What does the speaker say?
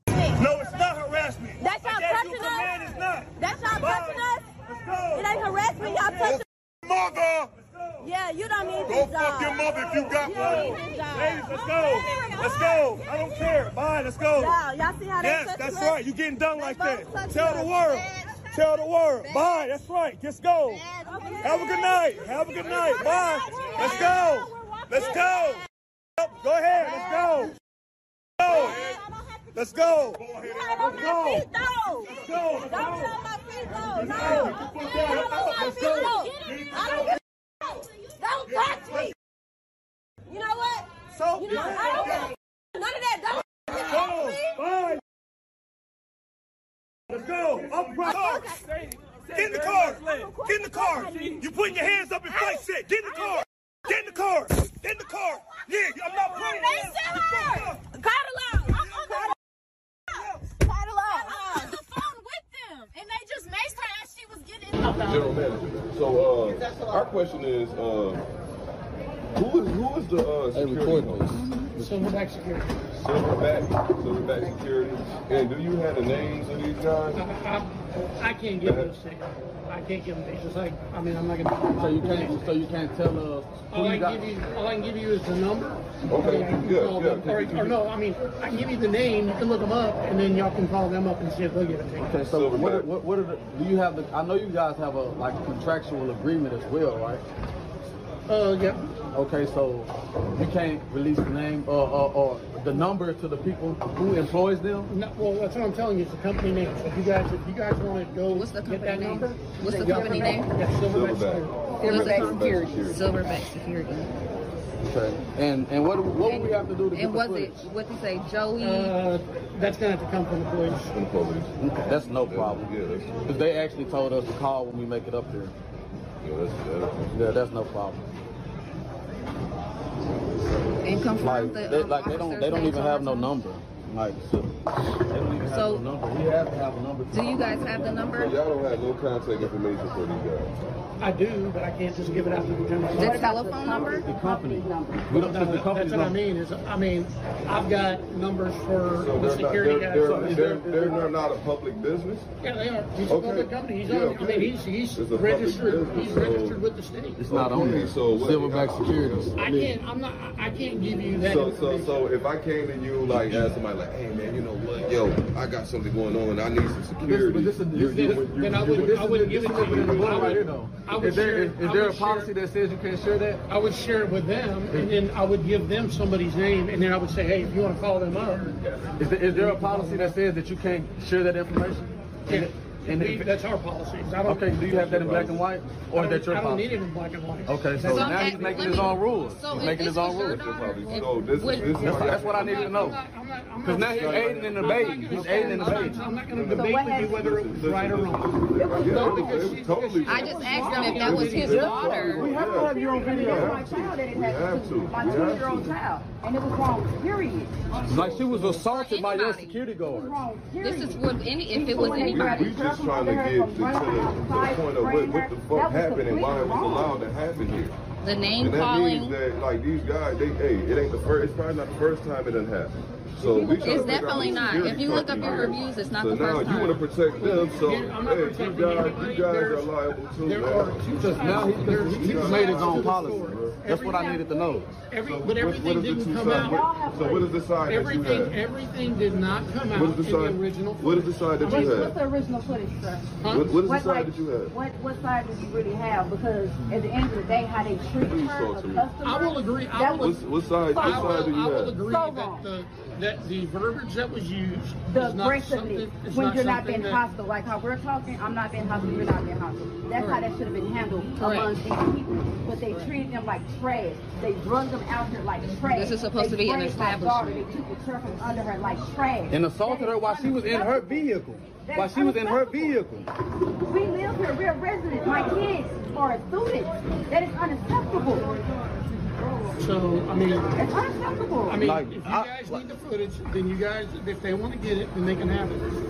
No, it's not harassment. That's I y'all guess touching you us. command It's not. That's y'all Bye. touching us. Let's go. It ain't harassment. Y'all touching. Mother! Yeah, you don't need Go this fuck your job. mother if you got You one. don't need this job. Ladies, let's go. Let's go. I don't care. Bye. Let's go. Y'all, y'all see how they Yes, touching that's us? right. You getting done like They that. both touching Tell the us. world. Bad. Tell the world. Bye. That's right. Just go. Okay. Have a good night. Have a good night. Bye. Let's go. Let's go. Go ahead. Let's go. Go. Let's go. Not on my feet though. Let's go. Let's Don't go. get on my feet though. No. Don't on my feet though. I don't give a fuck. Don't touch me. You know what? So, You know I don't give a fuck. None of that. Don't. go. Bye. Let's go. Up front. Get in the car. Get in the car. You putting your hands up and fight shit. Get in the car. Get in the car. Get in the car. Yeah, I'm not playing. They sell her. Carter Law. I'm on the phone. Carter Law. on the phone with them, and they just maced her as she was getting in the General manager. So, uh, our question is, uh, who is, who is the, uh, security? guard? Silverback security. Silverback, Silverback Security. And do you have the names of these guys? I, I can't give them shit. I can't give them. It's just like I mean, I'm not gonna. So you can't. So you can't tell us who All I you got. can give you, all I can give you is the number. Okay, Yeah, you can yeah, call yeah, them- Or, could you- or no, I mean, I can give you the name. You can look them up, and then y'all can call them up and see if they'll give it to you. Okay, so what, Silverback. are- what, what are the, do you have the? I know you guys have a like contractual agreement as well, right? Uh, yeah. Okay, so you can't release the name or, or, or the number to the people who employs them. No, well, that's what I'm telling you. It's the company name. So if you guys, if you guys want to go What's the get company that name? number, What's the yeah, company name? Yeah, Silverback. Security. Silverback. Silverback Security. Silverback Security. Okay, and and what do- what would we have to do to get And the was it footage? what they say, Joey? Uh, that's gonna have to come from the police. From the police. Okay, that's no problem. Yeah, that's, Because they actually told us to call when we make it up there. yeah, that's, that's. Yeah, that's no problem. and confirm Like the they, um, like they don't officer's they don't name even to have our no time? number. Like so, they don't even So- have no number. We have to have a number. Do you guys have the So number? y'all don't have no contact information for these guys? I do, but I can't just give it out to the general. The telephone number? the company. We don't No, have the that's company what I number. mean. Is I mean, I've got numbers for So the they're not, they're, security guys. they're, is they're, there- they're not- not a public business? yeah, they are. He's Okay. a public company. He's Yeah, on. I okay. mean, he's he's It's a public registered. business, he's so- registered with the state. It's not on Okay, there. so what- Silverback Securities. I can't. I'm not. I I can't give you that. So, so, information. so if I came to you like as somebody like, hey man, you know what, yo, I got something going on, I need some security. But this, but You- this, you then- would- you- then I you wouldn't- would- I wouldn't give it to you. I would- right here though. I would Is there, share- is, I is would there a share- policy that says you can't share that? I would share it with them, and then I would give them somebody's name, and then I would say, hey, if you want to call them up, Is there, is there a policy that says that you can't share that information? and, And we- if- that's our policies. I don't, Okay, do you have that in black and white, or I don't, is that your I don't need policy? it in black and white. Okay, so, So now that- he's making let his me- own rules. so he's if making this his own was your rules. daughter- So this is, Would- this is. That's, that's what I needed to I'm not- know. I'm not- I'm not- Because now he's aiding and abetting. He's aiding and I'm abetting. not, I'm not going to debate with you whether it was right or wrong. Yeah, No, it was- because it was she's- totally. I just asked him if that was his Yeah. daughter. have to have your own video. My child that it has to. My two-year-old child. Like she was assaulted by your Anybody. security guard. This is what any if it was We, anybody. we just trying to get to the, to the point of what, what the fuck happened and why it was allowed to happen here. The name And that means calling. that, like, these guys, they, hey, it ain't the first, it's probably not the first time it done happened. So we trying It's to figure out definitely who's not. security If you look up company your here. reviews, it's not so the first now you want time. to protect them, so, You- I'm not hey, you protecting guys, anybody. you guys are There's- liable too, There man. are two Just now sides. There's he, he two made his sides to own the policy. story. That's what I needed to know. Every, So what- but what everything is the didn't two come sides? out. What- So what is the side that you Everything, have? everything did not come out What is in the side? the original. What is the side that What's, you what's have? the original footage, sir? What, Huh? what is the What, side like, that you have? What, what side do you really have? Because at the end of the day, how they treat Please her, talk a to me. customer. I will agree. I That will- was What's, what side? What I side do will, you I have? will agree So that wrong. the, that the verbiage that was used the is not aggressiveness something, is when not you're not something being that- hostile. Like how we're talking, I'm not being hostile, you're not being hostile. That's how that should have been handled Correct. amongst these people. But they treated them like trash. They drug them out here like trash. this is supposed They to be an raped my daughter. They took the turf from under her like trash. And assaulted That her is while she was in her vehicle. That While is she was in her unacceptable. vehicle. We live here, we're residents. My kids are students. That is unacceptable. So, I mean, It's unacceptable. I mean, Like, if you I- guys need the footage, then you guys, if they want to get it, then they can have it.